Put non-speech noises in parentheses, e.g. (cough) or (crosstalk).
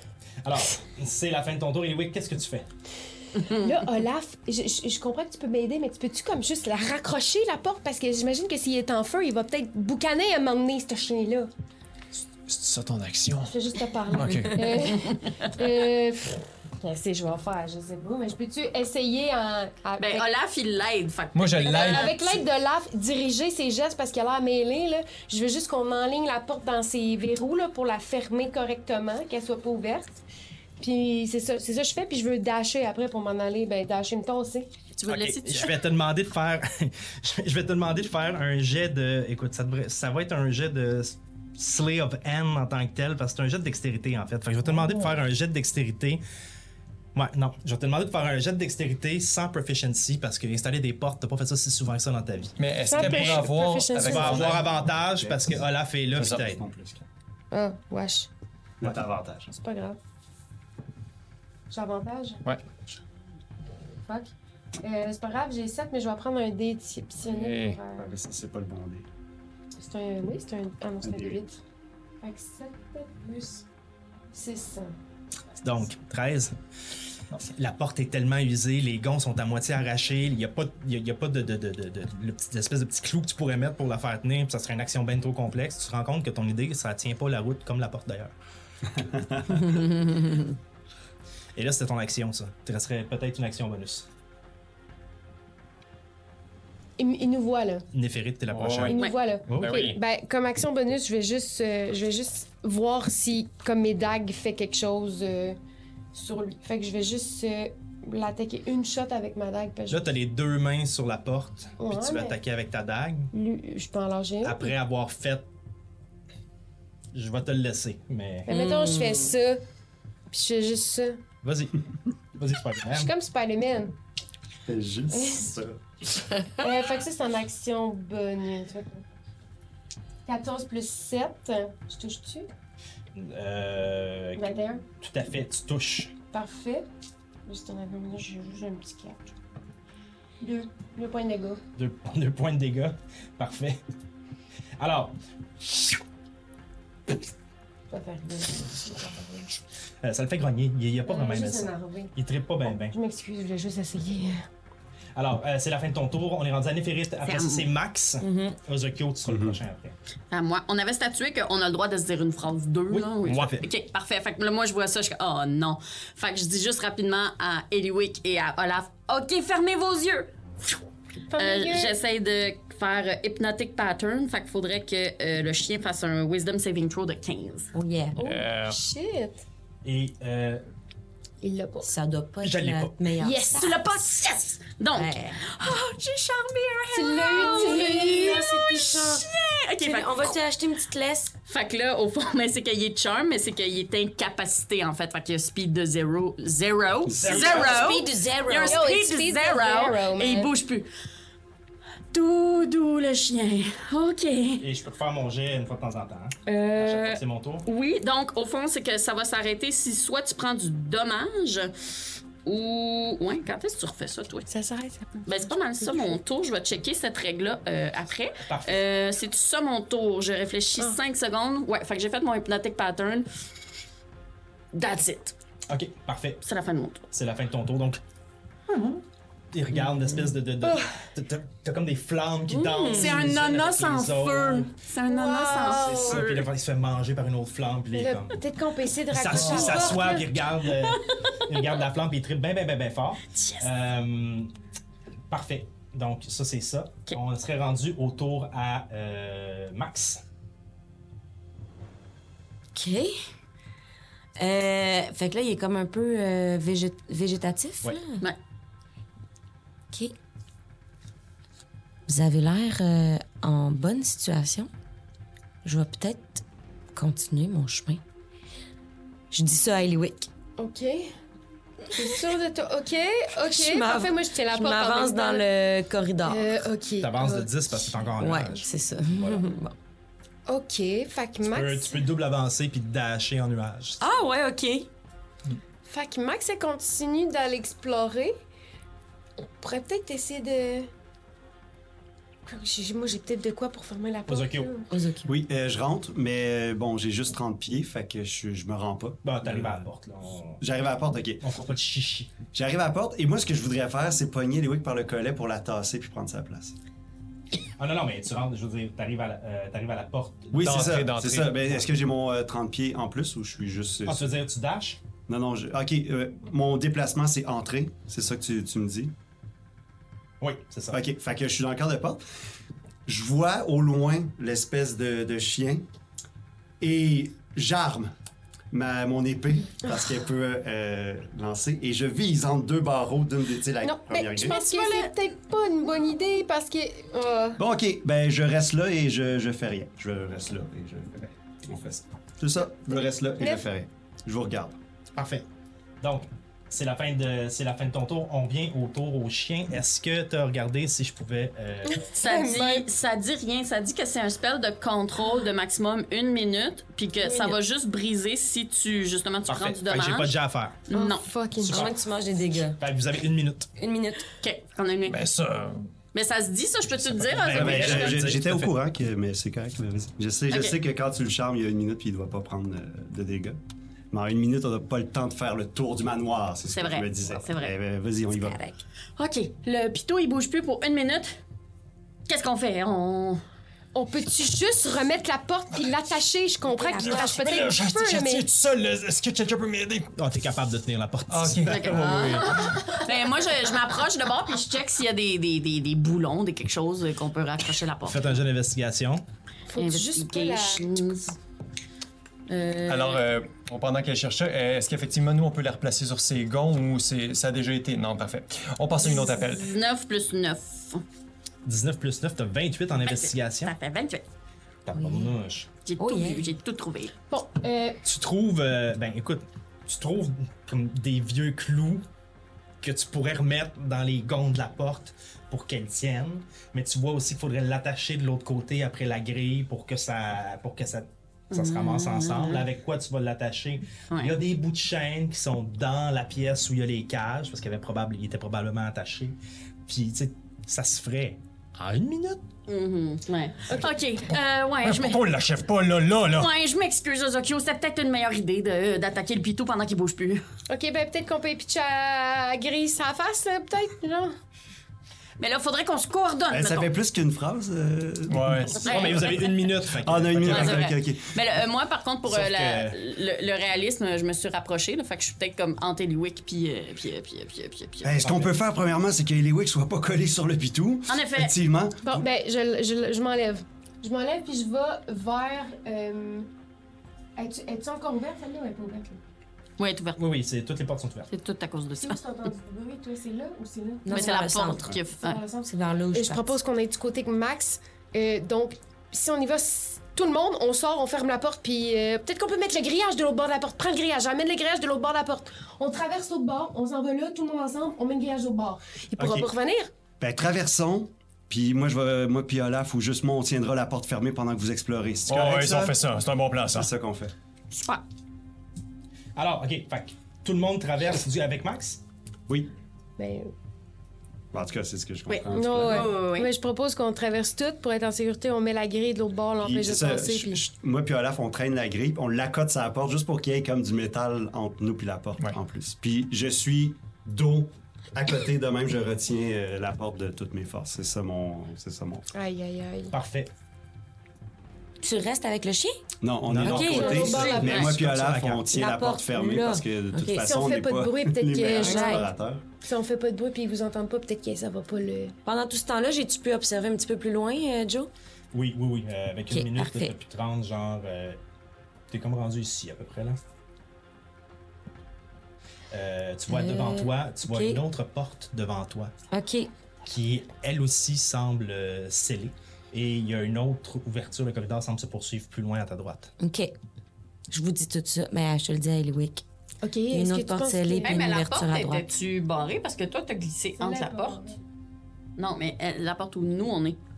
Alors, c'est la fin de ton tour. Eliwick, qu'est-ce que tu fais? Hmm. Là, Olaf, je, je- je comprends que tu peux m'aider, mais tu peux-tu comme juste la raccrocher, la porte? Parce que j'imagine que s'il est en feu, il va peut-être boucaner à m'emmener, ce chien-là. C'est ça ton action. Je vais juste te parler. Ok. Euh, euh, pff, Qu'est-ce que je vais faire? Je sais pas, mais je peux-tu essayer en- avec, Ben, Olaf, il l'aide. fait que- Moi, je l'aide. Euh, avec l'aide de l'AF, diriger ses gestes parce qu'elle a l'air mêlée, là. Je veux juste qu'on enligne la porte dans ses verrous, là, pour la fermer correctement, qu'elle soit pas ouverte. Puis c'est ça, c'est ça que je fais, puis je veux dasher après pour m'en aller. Ben, dasher, me tosser. Tu veux Ok, le laisser je dessus? vais te demander de faire (laughs) je vais- je vais te demander de faire un jet de écoute ça, devrait- ça va être un jet de slay of N en tant que tel parce que c'est un jet de dextérité en fait. Fait que je vais te demander de faire un jet de dextérité. Ouais, non, je vais te demander de faire un jet de dextérité sans proficiency parce que installer des portes, t'as pas fait ça si souvent que ça dans ta vie. Mais est-ce Ça ben, qu'elle peut- pourrait avoir proficiency. avec Tu vas son avoir aide? avantage parce que Olaf est là, C'est ça. peut-être. Non plus. Ah, wesh. Là, t'as avantage. C'est pas grave. J'ai avantage? Ouais. Fuck. Euh, c'est pas grave, j'ai 7, mais je vais prendre un dé exceptionnel. Hey. pour, Ah, euh, mais ça, c'est pas le bon dé. C'est un. Oui, c'est un. Ah non, c'est Un un dé dé 8. Fait que 7 plus 6. Donc, 13. La porte est tellement usée, les gonds sont à moitié arrachés, il n'y a pas, il y a- il y a pas de, de, de, de- de- le petit- espèce de petit clou que tu pourrais mettre pour la faire tenir, puis ça serait une action bien trop complexe. Tu te rends compte que ton idée, ça tient pas la route comme la porte d'ailleurs. Et là, c'était ton action, ça. Tu resterais peut-être une action bonus. Il, il nous voit, là. Néphérite, t'es la Oh, prochaine. Il nous Ouais. voit, là. Oh, Ben Ok, oui. ben, comme action bonus, je vais juste, euh, je vais juste voir si, comme mes dagues, fait quelque chose euh, sur lui. Fait que je vais juste euh, l'attaquer une shot avec ma dague. parce que Là, t'as les deux mains sur la porte, puis Ouais, tu vas mais- attaquer avec ta dague. lui, je peux en lâcher une. Après avoir fait. Je vais te le laisser, mais. Mais mettons, je fais ça, puis je fais juste ça. Vas-y. Vas-y, Spider-Man. Je suis comme Spider-Man. C'est juste ça. Euh, fait que ça, c'est en action bonus. Fait que- 14 plus 7. Je touche-tu? Euh, 21. Tout à fait, tu touches. Parfait. Juste en action bonus, j'ai juste un petit 4. 2. Le point de dégâts. Deux, (laughs) deux points de dégâts. Parfait. Alors, Pas faire deux. euh, ça le fait grogner. Il n'y a pas vraiment aimé juste ça. énervé. Il trippe pas bien, bien. Je m'excuse, je voulais juste essayer. Alors, euh, c'est la fin de ton tour. On est rendu à Néphériste. Après à ça, moi. c'est Max. Ozokyo, tu seras le prochain après. À moi. On avait statué qu'on a le droit de se dire une phrase deux, Oui. là. Ouais. OK, parfait. Fait que là, moi, je vois ça, je suis comme, oh non. Fait que je dis juste rapidement à Eliwick et à Olaf, OK, fermez vos yeux. Euh, J'essaie de faire euh, Hypnotic Pattern. Fait qu'il faudrait que euh, le chien fasse un Wisdom Saving Throw de 15. Oh yeah. Euh, Shit! Et euh, Il l'a pas. Ça doit pas être Je l'ai la pas. meilleure. Yes! Tu l'as pas? Yes! Donc, Ouais. oh, j'ai charmé un Tu hello! l'as eu, tu l'as eu! Ah, c'est touchant. OK, fait que- On va-tu acheter une petite laisse? Fait que là, au fond, (laughs) mais c'est qu'il est charm, mais c'est qu'il est incapacité, en fait. Fait qu'il y a speed de zéro. Zéro. Zéro. Speed zéro. Il y a un Yo, it's speed, speed de de zéro. zéro, Et il man. bouge plus. Doudou le chien. OK. et je peux te faire mon jet une fois de temps en temps. hein. À chaque fois Euh, que C'est mon tour. oui, donc au fond, c'est que ça va s'arrêter si soit tu prends du dommage ou. Ouais, quand est-ce que tu refais ça, toi? Ça s'arrête, ça peut. Ben, c'est pas mal ça mon tour. Je vais checker cette règle-là euh, après. Parfait. Euh, C'est-tu ça mon tour? Je réfléchis Ah. 5 secondes. Ouais, fait que j'ai fait mon hypnotic pattern. That's it. Ok, parfait. C'est la fin de mon tour. C'est la fin de ton tour, donc. Il regarde une espèce de. de, de- t'as- T'as t'as comme des flammes qui dansent. Oh. Mm. C'est un les unes nana avec sans les autres. feu. C'est un nana C'est sans ça, feu. puis là, il se fait manger par une autre flamme, puis il est comme. Peut-être qu'on peut essayer de Il raccrocher s'assoit- la il porte, s'assoit, là. puis il regarde, euh, il regarde la flamme, puis il tripe bien, bien, bien, bien fort. Euh, parfait. Donc, ça, c'est ça. Ok. On serait rendu au tour à euh, Max. OK. Euh, fait que là, il est comme un peu euh, végé- végétatif. Ouais. là. Ah. Ouais. OK. Vous avez l'air euh, en bonne situation. Je vais peut-être continuer mon chemin. Je dis ça à Eliwick. Ok. T'es sûr de toi? Ok, ok. Je m'av- Parfait, moi je tiens la je porte. en m'avance même dans temps. le corridor. Euh, ok. Ah. T'avances de 10 parce que t'es encore en ouais, nuage. c'est ça. Bon. Ok, fac Tu Max. peux, tu peux double avancer puis dasher en nuage. (laughs) Ah ouais, OK. Fait que Max, elle continue d'aller explorer. On pourrait peut-être essayer de. Quoi que j'ai- Moi, j'ai peut-être de quoi pour fermer la porte. Ozokyo. là. Ozuki. Oui, euh, je rentre, mais euh, bon, j'ai juste 30 pieds, fait que je, je me rends pas. Bon, Bah, t'arrives à la porte, là. On, J'arrive à la porte, ok. on fera pas de chichi. J'arrive à la porte, et moi, ce que je voudrais faire, c'est pogner Lewick par le collet pour la tasser puis prendre sa place. Ah non, non, mais tu rentres, je veux dire, t'arrives à, la- euh, t'arrives à la porte. Oui, c'est D'entrée, ça. d'entrée. C'est ça. Ben, Est-ce que j'ai mon euh, 30 pieds en plus ou je suis juste. Ah, tu veux dire, tu dashes? Non, non, je- OK, euh, mon déplacement, c'est entrer. C'est ça que tu, tu me dis. Oui, c'est ça. OK, fait que je suis dans le cadre de porte. Je vois au loin l'espèce de, de chien et j'arme ma, mon épée parce qu'elle peut euh, lancer et je vise entre deux barreaux d'une des tu sais, la Non, première mais je grille. pense que c'est peut-être pas une bonne idée parce que. euh, Bon, OK, ben je reste là et je, je fais rien. Je reste là et je. On fait ça. C'est ça, je reste là et je Mais- fais rien. Je vous regarde. Parfait. Donc, c'est la fin de c'est la fin de ton tour. On vient au tour au chien. Est-ce que tu as regardé si je pouvais euh, Ça dit, ça dit rien. Ça dit que c'est un spell de contrôle de maximum une minute, puis que ça va juste briser si tu justement tu Parfait. prends du Fait que j'ai pas de dommage. jet à faire. Oh, Non. Fucking À moins que tu manges des dégâts. Fait que vous avez une minute. Une minute. Ok. On a une- Ben ça. Mais ça se dit ça, je peux te le dire. Ben, hein, Ah ben, ça? je- je- J'étais tout à au fait. courant que. Mais c'est correct. mais vas-y. Je sais, je Ok. sais que quand tu le charmes, il y a une minute puis il ne doit pas prendre euh, de dégâts. Mais en une minute, on n'a pas le temps de faire le tour du manoir. C'est ce C'est que vrai, je me disais. c'est vrai. Eh ben, Vas-y, on y va. Ok. Le pitot il bouge plus pour une minute. Qu'est-ce qu'on fait On On peut-tu juste remettre la porte puis l'attacher? Je comprends qu'il lâche Mais peut-être là, je un je peu, tiens mais. tout seul. là. Est-ce que quelqu'un peut m'aider? Ah, t'es capable de tenir la porte. Ah, ok. Ouais, ouais, ouais. Ben, moi, je, je m'approche de bord puis je check s'il y a des, des, des, des boulons, des quelque chose euh, qu'on peut raccrocher à la porte. Faites un jeu d'investigation. Faut-tu juste pas la. Investigation. Euh, Alors, euh, pendant qu'elle cherche ça, euh, est-ce qu'effectivement, nous, on peut la replacer sur ses gonds ou c'est- ça a déjà été? Non, parfait. On passe à une autre appel. 19 plus 9. 19 plus 9, t'as 28 en investigation. Ça fait 28. Tabarnouche. J'ai Oh tout yeah. vu, j'ai tout trouvé. Bon, euh, Tu trouves, euh, ben écoute, tu trouves comme des vieux clous que tu pourrais remettre dans les gonds de la porte pour qu'elle tienne, mais tu vois aussi qu'il faudrait l'attacher de l'autre côté après la grille pour que ça, pour que ça, ça se ramasse ensemble. Avec quoi tu vas l'attacher Il y a des bouts de chaîne qui sont dans la pièce où il y a les cages parce qu'il y avait probable, il était probablement attaché. Puis tu sais, ça se ferait en une minute. Mhm, ouais. Ok, euh, ouais, je m'ex- Pourquoi on l'achève pas là, là, là? ouais, je m'excuse, Ozokyo. C'était peut-être une meilleure idée de- euh, d'attaquer le pitou pendant qu'il bouge plus. ok, ben peut-être qu'on peut y pitcher à Gris sa face, là, peut-être, genre. Mais là, faudrait qu'on se coordonne. Ben, Eh, ça mettons. fait plus qu'une phrase. euh, Ouais. Oh, mais vous avez une minute. fait que- Ah, on a une minute. Ouais, c'est ok, vrai. ok, ok. Mais le- euh, moi, par contre, pour Sauf euh, la- que- le, le réalisme, je me suis rapprochée. Là, fait que je suis peut-être comme Anteliwick, puis. euh, puis, euh, puis, euh, puis, euh, puis, euh, puis, euh. Ben, ce qu'on peut faire, premièrement, c'est que Eliwick soit pas collé sur le pitou. En effet. Effectivement. Bon, ben, je, je, je m'enlève. Je m'enlève puis je vais vers. Euh... Es-tu, es-tu encore ouverte, celle-là, ou elle est pas (laughs) ouverte? là? Ouais, tout ouvert. Oui, oui, c'est- toutes les portes sont ouvertes. C'est tout à cause de ça. C'est où que t'as entendu du bruit, toi? C'est là ou c'est là? Non, Mais c'est c'est dans la le porte centre. qui a Ça va ensemble. C'est vers là où je Euh, Je propose qu'on aille du côté que Max. Euh, donc, si on y va, s- tout le monde, on sort, on ferme la porte, puis euh, peut-être qu'on peut mettre le grillage de l'autre bord de la porte. Prends le grillage, amène le grillage de l'autre bord de la porte. On traverse l'autre bord, on s'en va là, tout le monde ensemble, on met le grillage de l'autre bord. Il pourra Ok. pas revenir. Ben, traversons. Puis moi, je vais, moi puis Olaf, ou juste moi, on tiendra la porte fermée pendant que vous explorez. C'est Oh, correct, ouais, ça, on fait ça. C'est un bon plan, ça. C'est ça qu'on fait. Super. Alors, ok, fait que tout le monde traverse du avec Max. Oui. Ben, En tout cas, c'est ce que je Oui. comprends. non, ouais. ouais, ouais. Mais je propose qu'on traverse tout pour être en sécurité, on met la grille de l'autre bord, là, on Puis fait juste ça, passer, je- puis- je- moi puis Olaf, on traîne la grippe, on l'accote sur la porte juste pour qu'il y ait comme du métal entre nous puis la porte Ouais. en plus. Puis je suis dos à côté de même, je retiens euh, la porte de toutes mes forces. C'est ça mon, c'est ça mon. Aïe, aïe, aïe. Parfait. Tu restes avec le chien? Non, on Non, est de non, l'autre ok, côté, on est au bord de mais la moi porte. puis Olaf, Sur la on tient La la, porte, porte, fermée là. parce que de toute Ok, si façon, on fait n'est pas de bruit, peut-être les que meilleurs j'aille. explorateurs. Si on fait pas de bruit puis ils vous entendent pas, peut-être que ça va pas le. Pendant tout ce temps-là, j'ai-tu pu observer un petit peu plus loin, euh, Joe? Oui, oui, oui. euh, avec Ok, une minute parfait. depuis 30, genre. euh, T'es comme rendu ici à peu près là. Euh, tu vois Euh, devant toi, tu vois ok. une autre porte devant toi OK. qui, elle aussi, semble euh, scellée. Et il y a une autre ouverture, le corridor semble se poursuivre plus loin à ta droite. OK. Je vous dis tout ça, mais je te le dis à Eliwick. Ok, y a est-ce une que autre tu porte penses scellée, que- puis- Une mais la ouverture porte, à droite. étais-tu barrée? Parce que toi, t'as glissé entre la porte. Non, mais euh, la porte où nous, on est.